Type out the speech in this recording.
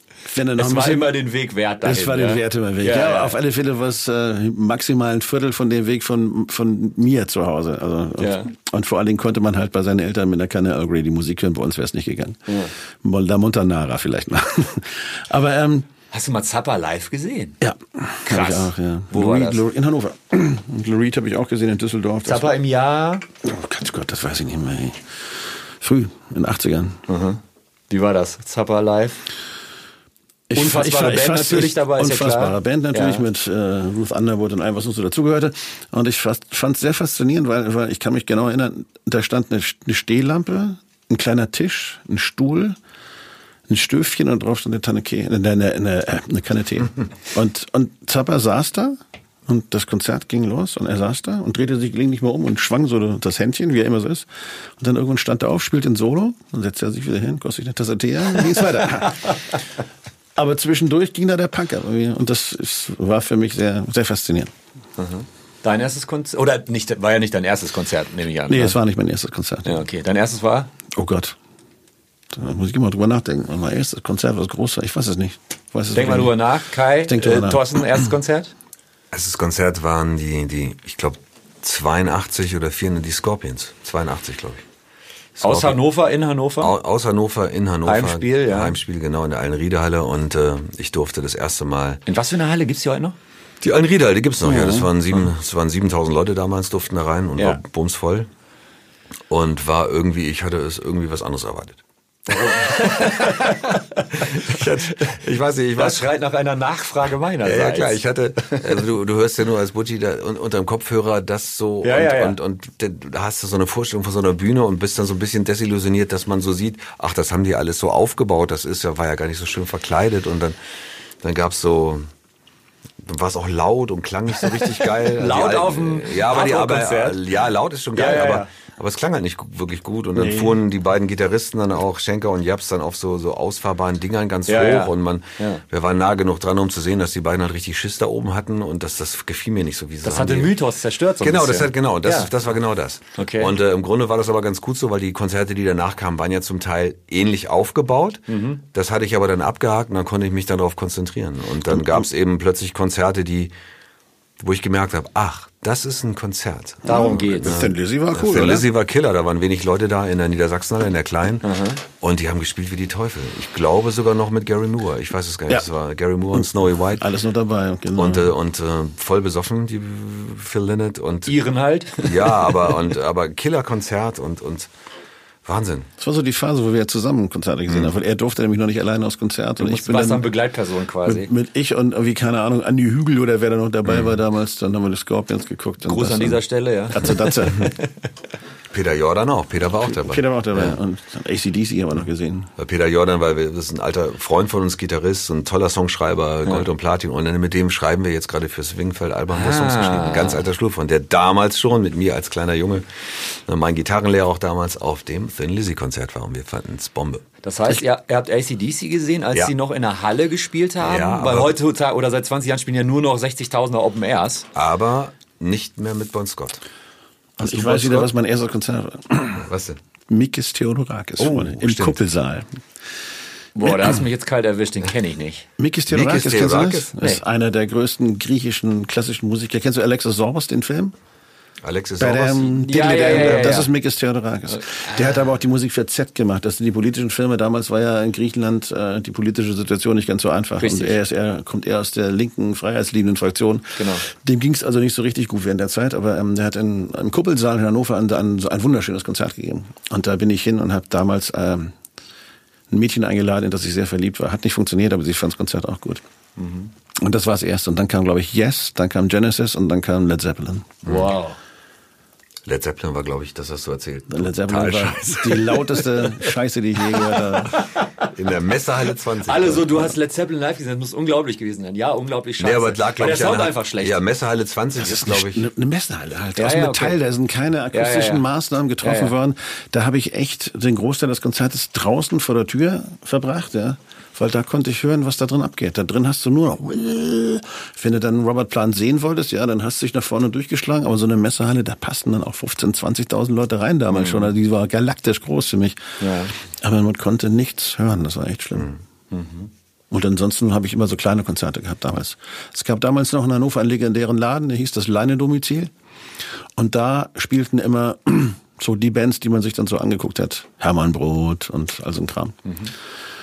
wenn er noch es war bisschen, immer den Weg wert dahin. Es war den ja? Wert immer Weg. Ja, Ja, ja. auf alle Fälle war es äh, maximal ein Viertel von dem Weg von, von mir zu Hause. Also, Ja. und, und vor allen Dingen konnte man halt bei seinen Eltern mit einer Kanne Earl Grey die Musik hören. Bei uns wäre es nicht gegangen. Molda Montanara vielleicht mal. Aber ähm, Hast du mal Zappa live gesehen? ja, Krass. Ich auch. Ja. Wo Lou war das? Lou- in Hannover. Und Reed habe ich auch gesehen in Düsseldorf. Das Zappa im Jahr. Oh Gott, Gott, das weiß ich nicht mehr. Früh, in den 80ern. Wie war das? Zappa live? Ich, Unfassbare Band natürlich dabei, ist ja klar. Band natürlich Ja. mit äh, Ruth Underwood und allem, was uns so dazugehörte. Und ich fand es sehr faszinierend, weil, weil ich kann mich genau erinnern, da stand eine, eine Stehlampe, ein kleiner Tisch, ein Stuhl, ein Stöfchen und drauf stand eine Tanne Tee, eine, eine, eine, äh, eine Kanne Tee. und, und Zappa saß da und das Konzert ging los und er saß da und drehte sich gelegentlich mal um und schwang so das Händchen, wie er immer so ist. Und dann irgendwann stand er auf, spielte ein Solo, dann setzte er sich wieder hin, goss sich eine Tasse Tee ein und ging es weiter. Aber zwischendurch ging da der Punk ab. Und das ist, war für mich sehr, sehr faszinierend. Dein erstes Konzert? Oder nicht, war ja nicht dein erstes Konzert, nehme ich an. Nee, ne? es war nicht mein erstes Konzert. Ja, okay. Dein erstes war? Oh Gott. Da muss ich immer drüber nachdenken. Mein erstes Konzert, was groß war, ich weiß es nicht. Ich weiß es Denk mal drüber nicht. nach. Kai, denk drüber äh, nach. Thorsten, erstes Konzert? Erstes Konzert waren die, die ich glaube, 82 oder 4, die Scorpions. 82, glaube ich. Aus Hannover, in Hannover? Au- Aus Hannover, in Hannover. Heimspiel, ja. Heimspiel, genau, in der Allenriederhalle. Und äh, ich durfte das erste Mal... In was für einer Halle gibt's die heute noch? Die Allenriederhalle, die gibt's noch, ja. Das waren, sieben, das waren 7000 Leute damals, durften da rein und Ja. war bumsvoll. Und war irgendwie, ich hatte es irgendwie was anderes erwartet. Ich, hatte, ich weiß nicht, ich war Das schreit nach einer Nachfrage meinerseits. Ja, ja, klar, ich hatte, also du, du hörst ja nur als Butchi da un, unterm Kopfhörer das so Ja, und, ja, ja. und, und da hast du so eine Vorstellung von so einer Bühne und bist dann so ein bisschen desillusioniert, dass man so sieht, ach, das haben die alles so aufgebaut, das ist ja, war ja gar nicht so schön verkleidet und dann, dann gab's so, dann war es auch laut und klang nicht so richtig geil. Also Laut alten- auf dem ja, aber die, aber, ja, laut ist schon geil, Ja, ja, aber. Aber es klang halt nicht wirklich gut und dann fuhren die beiden Gitarristen dann auch, Schenker und Japs, dann auf so, so ausfahrbaren Dingern ganz Ja, hoch ja. und man, Ja. wir waren nah genug dran, um zu sehen, dass die beiden halt richtig Schiss da oben hatten und das, das gefiel mir nicht so, wie sie Das hat den Mythos zerstört so Genau, das hat genau, das, das war genau das. Okay. Und äh, im Grunde war das aber ganz gut so, weil die Konzerte, die danach kamen, waren ja zum Teil ähnlich aufgebaut. Mhm. Das hatte ich aber dann abgehakt und dann konnte ich mich dann darauf konzentrieren. Und dann gab es eben plötzlich Konzerte, die, wo ich gemerkt habe, ach, das ist ein Konzert. Darum geht's. Thin Lizzy war cool, Thin? Lizzy war Killer, da waren wenig Leute da in der Niedersachsenhalle, in der Kleinen. Und die haben gespielt wie die Teufel. Ich glaube sogar noch mit Gary Moore. Ich weiß es gar nicht. Ja. Es war Gary Moore und Snowy White. Alles noch dabei. Genau. Und, äh, und äh, voll besoffen, die Phil Lynott. Und Iren halt. ja, aber und aber Killerkonzert und und Wahnsinn. das war so die Phase, wo wir ja zusammen Konzerte gesehen haben. Weil er durfte nämlich noch nicht alleine aufs Konzert. Und Du ich bin warst dann dann Begleitperson quasi. mit, mit ich und irgendwie, keine Ahnung, Andi Hügel oder wer da noch dabei war damals. Dann haben wir die Scorpions geguckt. und Gruß das an dieser Stelle, ja. Datze, Datze. Peter Jordan auch. Peter war auch dabei. Peter war auch dabei. Und ACDC haben wir noch gesehen. Weil Peter Jordan, weil wir, das ist ein alter Freund von uns, Gitarrist, ein toller Songschreiber, Gold und Platin. Und dann mit dem schreiben wir jetzt gerade fürs Wingfeld-Album der Songs Ah. geschrieben. Ein ganz alter Schlur von der damals schon mit mir als kleiner Junge, äh, mein Gitarrenlehrer auch damals auf dem Thin Lizzy Konzert war und wir fanden es Bombe. Das heißt, ihr, ihr habt ACDC gesehen, als Ja. sie noch in der Halle gespielt haben? Ja, Weil heutzutage oder seit 20 Jahren spielen ja nur noch 60.000er Open Airs. Aber nicht mehr mit Bon Scott. Und ich du weiß wieder, was mein erstes Konzert war. Was denn? Mikis Theodorakis, Freunde, im stimmt. Kuppelsaal. Boah, da hast du mich jetzt kalt erwischt, den kenne ich nicht. Mikis Theodorakis, Mikis kennst du das? Theodorakis? Das ist einer der größten griechischen klassischen Musiker. Kennst du Alexis Sorbos, den Film? Alexis Badam, Sorbas. Ja, ja, ja, ja, Das ja. ist Mikis Theodorakis. Der hat aber auch die Musik für Z gemacht. Das sind die politischen Filme. Damals war ja in Griechenland äh, die politische Situation nicht ganz so einfach. Richtig. Und er, ist, er kommt eher aus der linken, freiheitsliebenden Fraktion. Genau. Dem ging es also nicht so richtig gut während der Zeit. Aber ähm, der hat in, im Kuppelsaal in Hannover ein, ein, ein wunderschönes Konzert gegeben. Und da bin ich hin und habe damals ähm, ein Mädchen eingeladen, in das ich sehr verliebt war. Hat nicht funktioniert, aber sie fand das Konzert auch gut. Mhm. Und das war das erste. Und dann kam, glaube ich, Yes, dann kam Genesis und dann kam Led Zeppelin. Wow. Led Zeppelin war, glaube ich, das hast du erzählt. Led Zeppelin Total war scheiße. die lauteste Scheiße, die ich je gehört habe. In der Messehalle 20. Alle so, du hast Led Zeppelin live gesehen, das muss unglaublich gewesen sein. Ja, unglaublich scheiße. Nee, aber lag, glaube der ich, Sound einfach schlecht. Ja, Messehalle 20 ist, glaube ich. Eine, eine Messehalle halt. Ja, aus ja, Metall, okay. da sind keine akustischen Ja, ja, ja. Maßnahmen getroffen Ja, ja. worden. Da habe ich echt den Großteil des Konzertes draußen vor der Tür verbracht, ja. Weil da konnte ich hören, was da drin abgeht. Da drin hast du nur noch, wenn du dann Robert Plant sehen wolltest, ja, dann hast du dich nach vorne durchgeschlagen. Aber so eine Messehalle, da passten dann auch 15.000, 20.000 Leute rein damals schon. Also die war galaktisch groß für mich. Mhm. Ja. Aber man konnte nichts hören. Das war echt schlimm. Mhm. Und ansonsten habe ich immer so kleine Konzerte gehabt damals. Es gab damals noch in Hannover einen legendären Laden, der hieß das Leine-Domizil. Und da spielten immer so die Bands, die man sich dann so angeguckt hat. Hermann Brot und all so ein Kram.